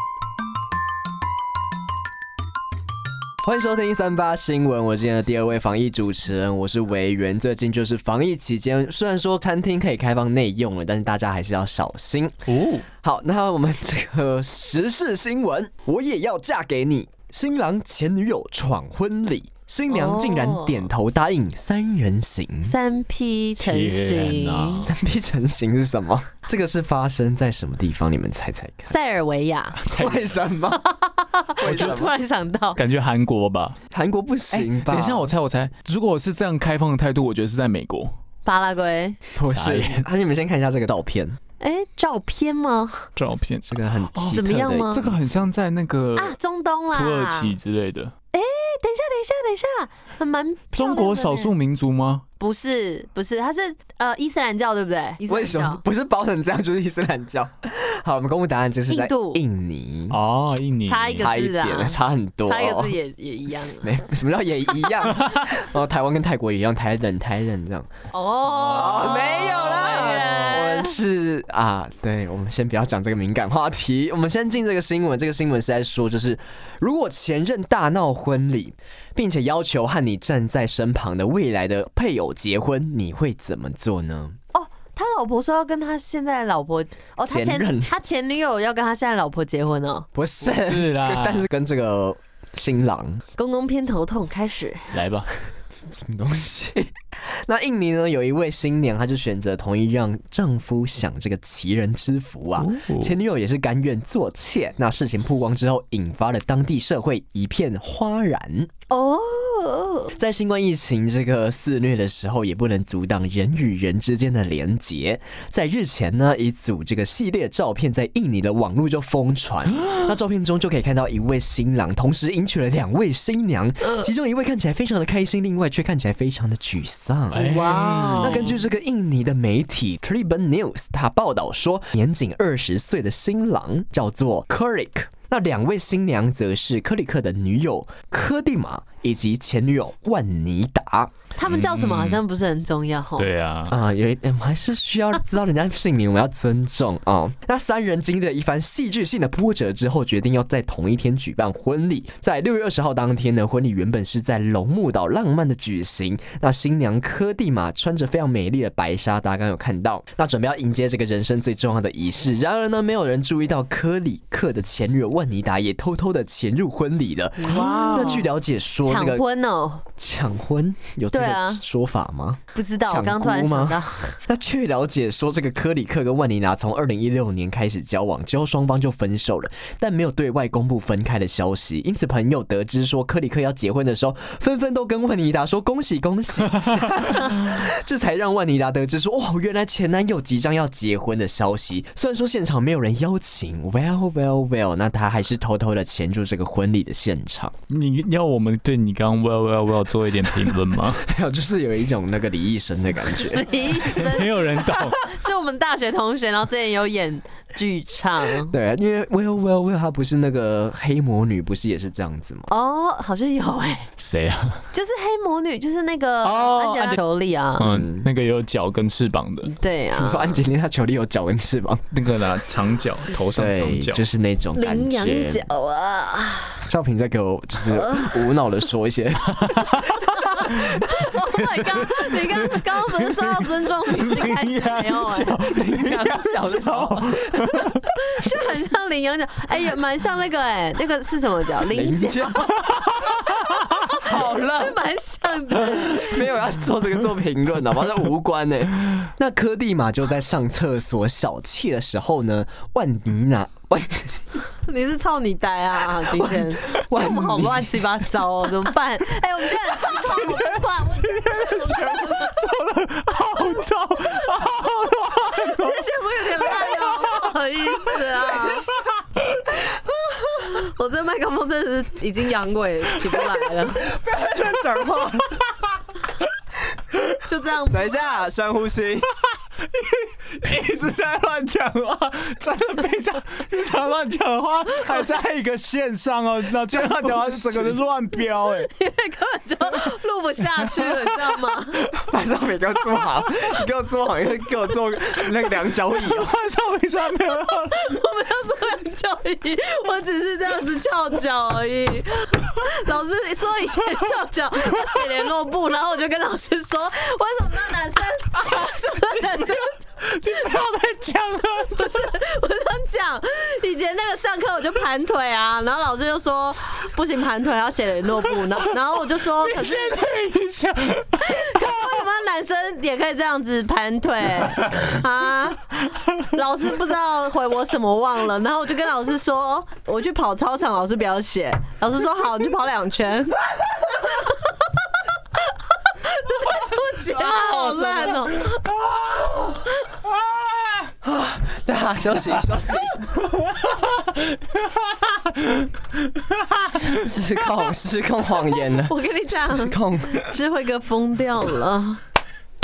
欢迎收听一三八新闻，我是今天的第二位防疫主持人，我是维园。最近就是防疫期间，虽然说餐厅可以开放内用了，但是大家还是要小心。哦，好，那我们这个时事新闻，我也要嫁给你。新郎前女友闯婚礼，新娘竟然哦点头答应三人行。 三 P 成天型哪，三 P 成型是什么？这个是发生在什么地方？你们猜猜看。塞尔维亚。 为什么？为什我突么？哎然想到，感觉韩国吧？韩国不行吧？等一下，我猜，我猜，如果是这样开放的态度，我觉得是在美国。巴拉圭， 不傻是眼。啊，你们先看一下这个照片，哎、照片吗？照片，这个很奇怎么特样的吗这个很像在那个啊，中东啦，呃土耳其之类的。等一下，等一下，还蛮漂亮中的国少数呢民族吗？不是不是，他是呃伊斯兰教对不对？伊斯兰为什么教不是包成这样就是伊斯兰教？好，我们公布答案就是在印度印尼，哦，印尼。差一个差一字啊点，差很多。差一哦个字也也一样啊 没 什么叫也一样，然后台湾跟泰国也一样，台冷台冷这样。哦哦，，没有啦，我们是啊，对，我们先不要讲这个敏感话题，我们先进这个新闻。这个新闻是在说，就是如果前任大闹婚礼，并且要求和你站在身旁的未来的配偶结婚，你会怎么做呢？哦，他老婆说要跟他现在的老婆哦，他前任前他前女友要跟他现在的老婆结婚哦，不是，是 啦， 但是跟这个新郎公公偏头痛开始，来吧，什么东西？ 那印尼呢，有一位新娘，她就选择同意让丈夫享这个奇人之福啊。哦前女友也是甘愿做妾。那事情曝光之后，引发了当地社会一片哗然。哦，在新冠疫情这个肆虐的时候，也不能阻挡人与人之间的连结。在日前呢，一组这个系列照片在印尼的网络就疯传。 那照片中就可以看到一位新郎，同时迎娶了两位新娘，其中一位看起来非常的开心，另外却看起来非常的沮丧。哎哇那根据这个印尼的媒体 Tribun News，它报道说，年仅二十岁的新郎叫做 Kurik，那两位新娘则是克里克的女友科蒂玛以及前女友万妮达。他们叫什么好像不是很重要哦，对啊，啊、有一点，我们还是需要知道人家姓名，我们要尊重啊、那三人经历了一番戏剧性的波折之后，决定要在同一天举办婚礼。在六月二十号当天呢，婚礼原本是在龙目岛浪漫的举行。那新娘科蒂玛穿着非常美丽的白纱，大家刚刚有看到，那准备要迎接这个人生最重要的仪式。然而呢，没有人注意到科里克的前女友万妮达也偷偷的潜入婚礼了。哇那据了解说，这抢个婚哦，抢婚有这对啊个说法吗？不知道，我抢刚突然姑吗想到，那据了解说，这个科里克跟万妮达从二零一六年开始交往，之后双方就分手了，但没有对外公布分开的消息。因此，朋友得知说科里克要结婚的时候，纷纷都跟万妮达说恭喜恭喜， 这才让万妮达得知说哇，原来前男友即将要结婚的消息。虽然说现场没有人邀请，well well well，那他还是偷偷的潜入这个婚礼的现场。 你要我们对你刚刚 well well well 做一点评论 吗？还有就是有一种那个李医生的感觉。医生没有人懂，是我们大学同学，然后之前有演剧场。对，因为 Well Well Well，她不是那个黑魔女，不是也是这样子吗？哦，好像有哎、谁啊？就是黑魔女，就是那个哦安吉拉安吉裘丽啊，嗯，那个有脚跟翅膀的，对啊你，说安吉丽娜·裘丽有脚跟翅 膀，那个啦，长角，头上长角，就是那种感羚羊呃觉。角啊， 少平在给我就是无脑的说一些 Oh my god！你刚刚刚不是说要尊重女性，开始没有哎、羚羊角是什么？就很像羚羊角，哎、也蛮像那个哎、那个是什么角？羚羚角，角。好 了是，蛮像的。没有要做这个做评论的，好像无关呢、 那柯蒂玛就在上厕所小憩的时候呢，万妮娜万 你是操你呆啊，今天我万们好妮乱七八糟哦，怎么办？哎、我们这很奇怪，我不管，我好糟，这节目有点烂哦，不好意思啊。我这麦克风真的是已经阳痿，起不来了，乱讲话。就这样。等一下，深呼吸。一直在乱讲话，真的非常非常乱讲话，还在一个线上哦，那这样乱讲话是整个人乱飙哎、根本就录不下去了，你知道吗？把上面给我做好，你给我做好，又给我做那个两脚椅 哦。晚上为啥没有要？我没有说两脚椅，我只是这样子翘脚而已。老师说以前翘脚要写联络簿，然后我就跟老师说，为什么那男生，为什么那男生？你不要再讲了。不是，我想讲，以前那个上课我就盘腿啊，然后老师就说不行，盘腿要写联络簿，然后然后我就说，可是现在一下，为什么男生也可以这样子盘腿啊？老师不知道回我什么忘了，然后我就跟老师说，我去跑操场，老师不要写。老师说好，你去跑两圈。这是什么节目？好烂哦、对啊，休息休 息。失控失控谎言了，我跟你讲，失控。智慧哥疯掉了。